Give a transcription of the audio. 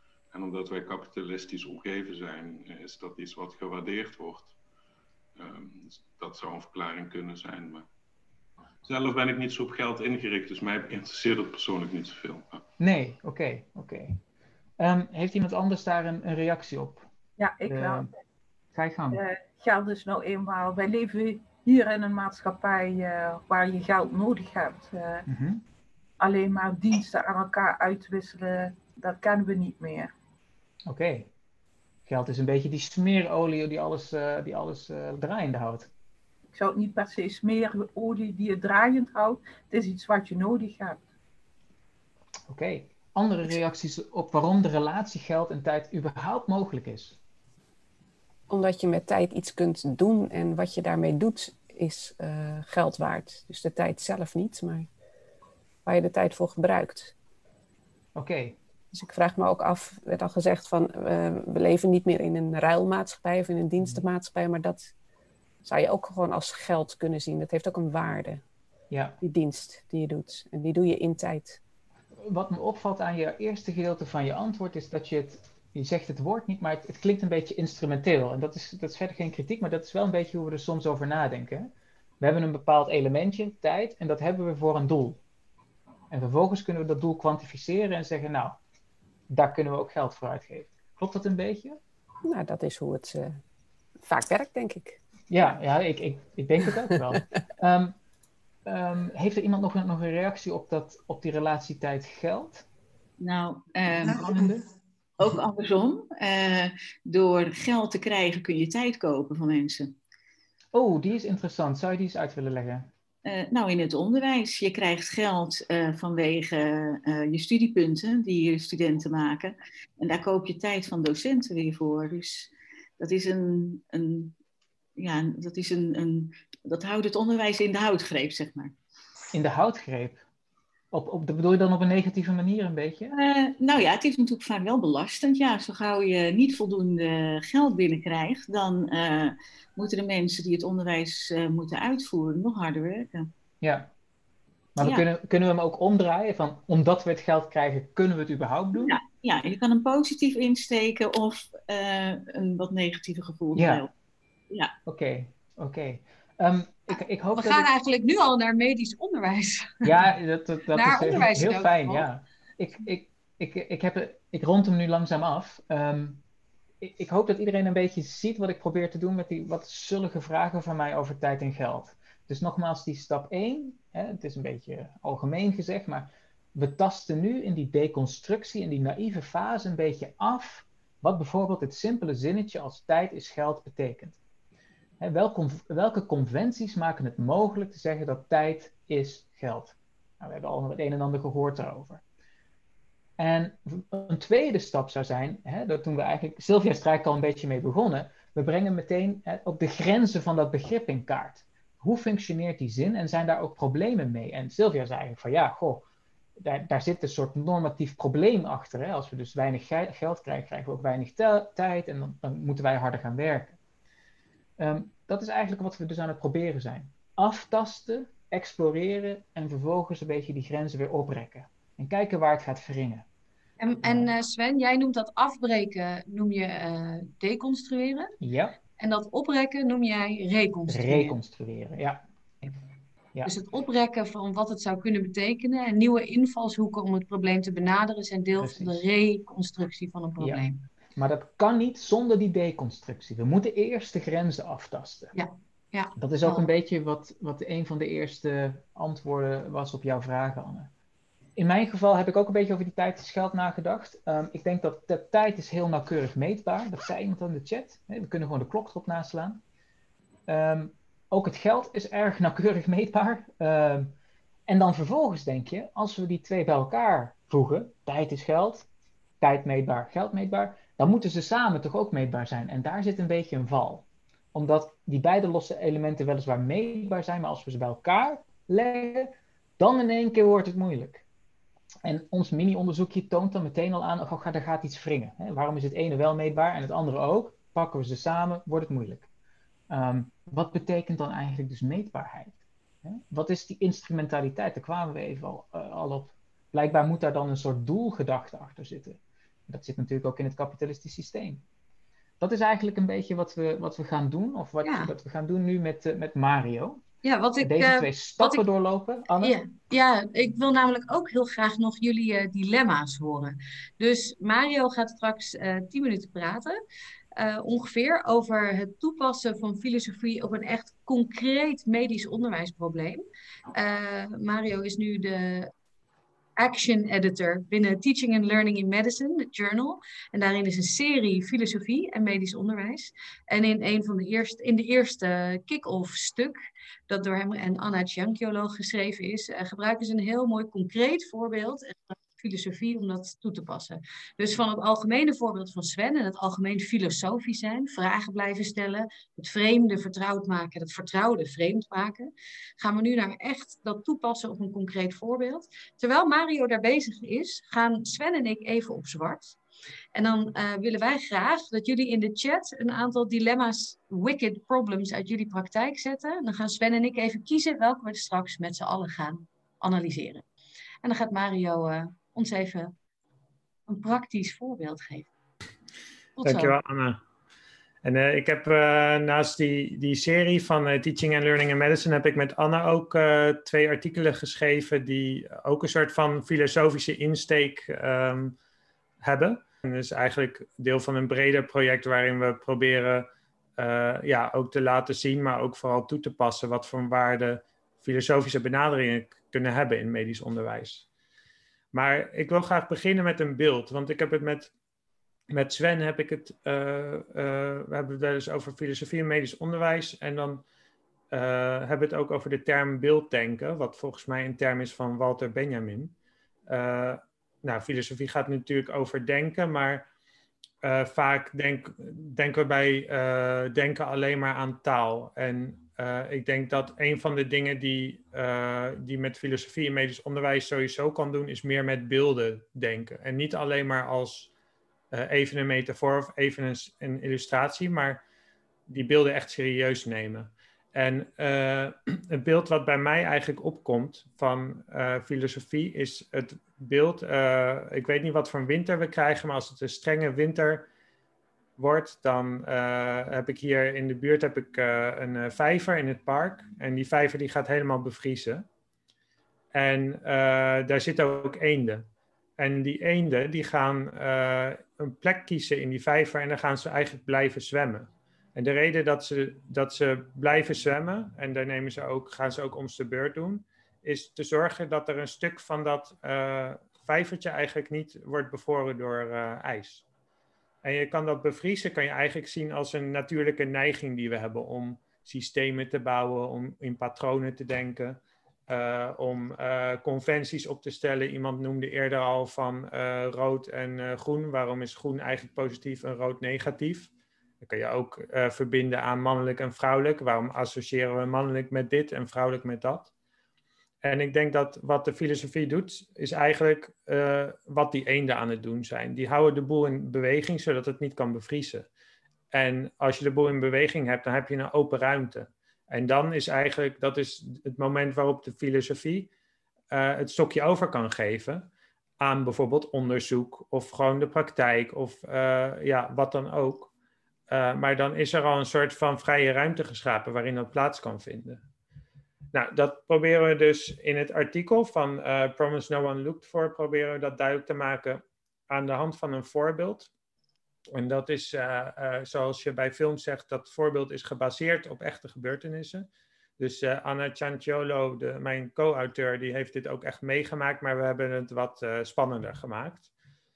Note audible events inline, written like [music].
En omdat wij kapitalistisch omgeven zijn, is dat iets wat gewaardeerd wordt. Um, dus dat zou een verklaring kunnen zijn. Maar zelf ben ik niet zo op geld ingericht, dus mij interesseert het persoonlijk niet zoveel. Nee, oké, oké. Ehm, heeft iemand anders daar een, een reactie op? Ja, ik Uh, wel. Ga je gang. Eh, geld is nou eenmaal. Wij leven hier in een maatschappij eh, waar je geld nodig hebt. Eh, Mhm. Alleen maar diensten aan elkaar uitwisselen, dat kennen we niet meer. Oké. Geld is een beetje die smeerolie die alles, eh, die alles draaiende houdt. Ik zou het niet per se smeren olie die je draaiend houdt. Het is iets wat je nodig hebt. Oké. Andere reacties op waarom de relatie geld en tijd überhaupt mogelijk is? Omdat je met tijd iets kunt doen en wat je daarmee doet is eh, geld waard. Dus de tijd zelf niet, maar waar je de tijd voor gebruikt. Oké. Dus ik vraag me ook af, werd al gezegd van eh, we leven niet meer in een ruilmaatschappij of in een dienstenmaatschappij, maar dat zou je ook gewoon als geld kunnen zien. Dat heeft ook een waarde, Ja. die dienst die je doet. En die doe je in tijd. Wat me opvalt aan je eerste gedeelte van je antwoord is dat je het, je zegt het woord niet, maar het, het klinkt een beetje instrumenteel. En dat is, dat is verder geen kritiek, maar dat is wel een beetje hoe we er soms over nadenken. We hebben een bepaald elementje, tijd, en dat hebben we voor een doel. En vervolgens kunnen we dat doel kwantificeren en zeggen, nou, daar kunnen we ook geld voor uitgeven. Klopt dat een beetje? Nou, dat is hoe het eh, vaak werkt, denk ik. Ja, ja ik, ik, ik denk het ook wel. [laughs] Ehm, ehm, heeft er iemand nog een, nog een reactie op, dat, op die relatie tijd-geld? Nou, ehm, Spannende. Ook andersom. Eh, door geld te krijgen kun je tijd kopen van mensen. Oh, die is interessant. Zou je die eens uit willen leggen? Eh, nou, in het onderwijs. Je krijgt geld eh, vanwege je studiepunten die je studenten maken. En daar koop je tijd van docenten weer voor. Dus dat is een, een ja, dat is een, een, dat houdt het onderwijs in de houtgreep, zeg maar. In de houtgreep? Op, op, dat bedoel je dan op een negatieve manier een beetje? Eh, nou ja, het is natuurlijk vaak wel belastend. Ja, zo gauw je niet voldoende geld binnenkrijgt, dan eh, moeten de mensen die het onderwijs eh, moeten uitvoeren nog harder werken. Ja. Maar we kunnen, kunnen we hem ook omdraaien van, omdat we het geld krijgen, kunnen we het überhaupt doen? Ja, ja je kan hem positief insteken of eh, een wat negatieve gevoel Ja. Ja. Oké, oké. Ehm, ik, ik hoop We dat gaan ik- eigenlijk nu al naar medisch onderwijs. Ja, dat, dat, dat Naar is eh, heel fijn, ja. Ik, ik, ik, ik, heb, ik rond hem nu langzaam af. Ehm, ik, ik hoop dat iedereen een beetje ziet wat ik probeer te doen met die wat zullige vragen van mij over tijd en geld. Dus nogmaals, die stap 1, hè, het is een beetje algemeen gezegd, maar we tasten nu in die deconstructie, in die naïeve fase een beetje af wat bijvoorbeeld het simpele zinnetje als tijd is geld betekent. Welke, conventies maken het mogelijk te zeggen dat tijd is geld? Nou, we hebben al het een en ander gehoord daarover. En een tweede stap zou zijn, hè, dat toen we eigenlijk, Sylvia is er al een beetje mee begonnen, we brengen meteen hè, op de grenzen van dat begrip in kaart. Hoe functioneert die zin en zijn daar ook problemen mee? En Sylvia zei eigenlijk van ja, goh, daar, daar zit een soort normatief probleem achter. Hè? Als we dus weinig ge- geld krijgen, krijgen we ook weinig tijd en dan, moeten wij harder gaan werken. Ehm, dat is eigenlijk wat we dus aan het proberen zijn. Aftasten, exploreren en vervolgens een beetje die grenzen weer oprekken. En kijken waar het gaat wringen. En, en eh, Sven, jij noemt dat afbreken, noem je eh, deconstrueren. Ja, En dat oprekken noem jij reconstrueren. reconstrueren. Ja. Ja. Dus het oprekken van wat het zou kunnen betekenen en nieuwe invalshoeken om het probleem te benaderen zijn deel van de reconstructie van een probleem. Maar dat kan niet zonder die deconstructie. We moeten eerst de grenzen aftasten. Ja, ja. Dat is ook een beetje wat, wat een van de eerste antwoorden was op jouw vragen, Anne. In mijn geval heb ik ook een beetje over die tijd is geld nagedacht. Ehm, ik denk dat de tijd is heel nauwkeurig meetbaar. Dat zei iemand in de chat. We kunnen gewoon de klok erop naslaan. Ehm, ook het geld is erg nauwkeurig meetbaar. Ehm, en dan vervolgens denk je, als we die twee bij elkaar voegen, tijd is geld, tijd meetbaar, geld meetbaar, dan moeten ze samen toch ook meetbaar zijn. En daar zit een beetje een val. Omdat die beide losse elementen weliswaar meetbaar zijn, maar als we ze bij elkaar leggen, dan in één keer wordt het moeilijk. En ons mini-onderzoekje toont dan meteen al aan, oh, er gaat iets wringen. Hè? Waarom is het ene wel meetbaar en het andere ook? Pakken we ze samen, wordt het moeilijk. Ehm, wat betekent dan eigenlijk dus meetbaarheid? Hè? Wat is die instrumentaliteit? Daar kwamen we even al, eh, al op. Blijkbaar moet daar dan een soort doelgedachte achter zitten. Dat zit natuurlijk ook in het kapitalistisch systeem. Dat is eigenlijk een beetje wat we, wat we gaan doen, of wat, Ja. wat we gaan doen nu met, eh, met Mario. Ja, wat ik, Deze eh, twee wat stappen ik- doorlopen, Anne. Ja, ja, ik wil namelijk ook heel graag nog jullie eh, dilemma's horen. Dus Mario gaat straks eh 10 minuten praten, ongeveer, over het toepassen van filosofie op een echt concreet medisch onderwijsprobleem. Mario is nu de action editor binnen Teaching and Learning in Medicine, het journal. En daarin is een serie filosofie en medisch onderwijs. En in een van de eerste, in de eerste kick-off stuk, dat door hem en Anna Cianchiolo geschreven is, eh, gebruiken ze een heel mooi concreet voorbeeld en filosofie om dat toe te passen. Dus van het algemene voorbeeld van Sven en het algemeen filosofisch zijn, vragen blijven stellen, het vreemde vertrouwd maken, het vertrouwde vreemd maken, gaan we nu naar echt dat toepassen op een concreet voorbeeld. Terwijl Mario daar bezig is, gaan Sven en ik even op zwart. En dan eh, willen wij graag dat jullie in de chat een aantal dilemma's, wicked problems uit jullie praktijk zetten. Dan gaan Sven en ik even kiezen welke we straks met z'n allen gaan analyseren. En dan gaat Mario eh, ons even een praktisch voorbeeld geven. Tot zo. Dankjewel, Anna. En eh, ik heb eh, naast die, die serie van eh, Teaching and Learning in Medicine, heb ik met Anna ook twee artikelen geschreven die ook een soort van filosofische insteek ehm, hebben. En dat is eigenlijk deel van een breder project waarin we proberen ja, ook te laten zien, maar ook vooral toe te passen wat voor waarde filosofische benaderingen kunnen hebben in medisch onderwijs. Maar ik wil graag beginnen met een beeld, want ik heb het met met Sven heb ik het, eh, eh, we hebben het wel eens over filosofie en medisch onderwijs. En dan eh, hebben we het ook over de term beelddenken, wat volgens mij een term is van Walter Benjamin. Nou, filosofie gaat natuurlijk over denken, maar vaak denk, denken we bij denken alleen maar aan taal. En eh, ik denk dat een van de dingen die, eh, die met filosofie en medisch onderwijs sowieso kan doen, is meer met beelden denken. En niet alleen maar als eh, even een metafoor of even een, een illustratie, maar die beelden echt serieus nemen. En [clears throat] het beeld wat bij mij eigenlijk opkomt van filosofie is het beeld. ik weet niet wat voor winter we krijgen, maar als het een strenge winter wordt, dan eh, heb ik hier in de buurt heb ik, eh, een eh, vijver in het park. En die vijver die gaat helemaal bevriezen. En daar zitten ook eenden. En die eenden die gaan een plek kiezen in die vijver en dan gaan ze eigenlijk blijven zwemmen. En de reden dat ze, dat ze blijven zwemmen, en daar nemen ze ook, gaan ze ook om de beurt doen, is te zorgen dat er een stuk van dat vijvertje eigenlijk niet wordt bevroren door ijs. En je kan dat bevriezen, kan je eigenlijk zien als een natuurlijke neiging die we hebben om systemen te bouwen, om in patronen te denken, eh, om eh, conventies op te stellen. Iemand noemde eerder al van eh, rood en groen. Waarom is groen eigenlijk positief en rood negatief? Dan kan je ook verbinden aan mannelijk en vrouwelijk. Waarom associëren we mannelijk met dit en vrouwelijk met dat? En ik denk dat wat de filosofie doet, is eigenlijk eh, wat die eenden aan het doen zijn. Die houden de boel in beweging, zodat het niet kan bevriezen. En als je de boel in beweging hebt, dan heb je een open ruimte. En dan is eigenlijk, dat is het moment waarop de filosofie eh, het stokje over kan geven aan bijvoorbeeld onderzoek of gewoon de praktijk of eh, ja, wat dan ook. Maar dan is er al een soort van vrije ruimte geschapen waarin dat plaats kan vinden. Nou, dat proberen we dus in het artikel van eh, Promise No One Looked For, proberen we dat duidelijk te maken aan de hand van een voorbeeld. En dat is, eh, eh, zoals je bij films zegt, dat voorbeeld is gebaseerd op echte gebeurtenissen. Dus Anna Cianciolo, de, mijn co-auteur, die heeft dit ook echt meegemaakt, maar we hebben het wat spannender gemaakt.